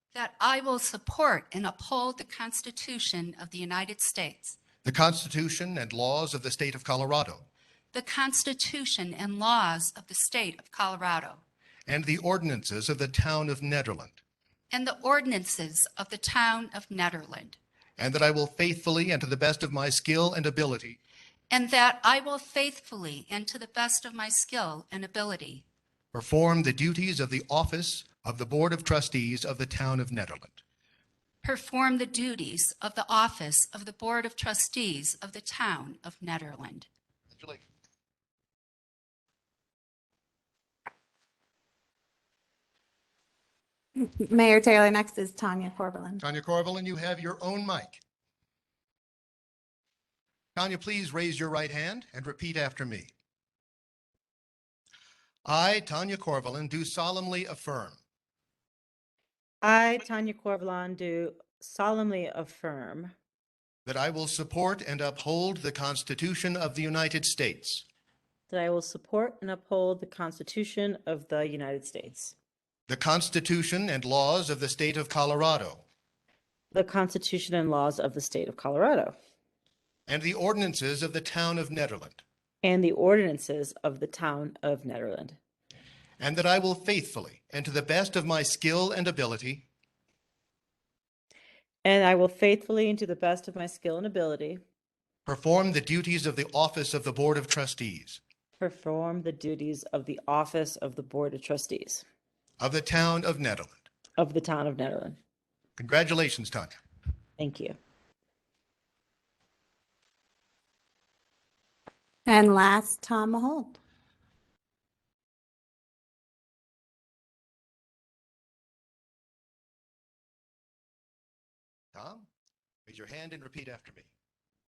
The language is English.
that I will support and uphold the Constitution of the United States, the Constitution and laws of the state of Colorado, the Constitution and laws of the state of Colorado, and the ordinances of the town of Nederland, and the ordinances of the town of Netherland, and that I will faithfully and to the best of my skill and ability and that I will faithfully and to the best of my skill and ability perform the duties of the office of the Board of Trustees of the town of Nederland, perform the duties of the office of the Board of Trustees of the town of Netherland. Mayor Taylor, next is Tanya Corvallin. Tanya Corvallin, you have your own mic. Tanya, please raise your right hand and repeat after me. I, Tanya Corvallin, do solemnly affirm I, Tanya Corvallon, do solemnly affirm that I will support and uphold the Constitution of the United States, that I will support and uphold the Constitution of the United States, the Constitution and laws of the state of Colorado, the Constitution and laws of the state of Colorado, and the ordinances of the town of Nederland, and the ordinances of the town of Netherland, and that I will faithfully and to the best of my skill and ability and I will faithfully and to the best of my skill and ability perform the duties of the office of the Board of Trustees perform the duties of the office of the Board of Trustees of the town of Nederland. of the town of Netherland. Congratulations, Tanya. Thank you. And last, Tom Mahold. Tom, raise your hand and repeat after me.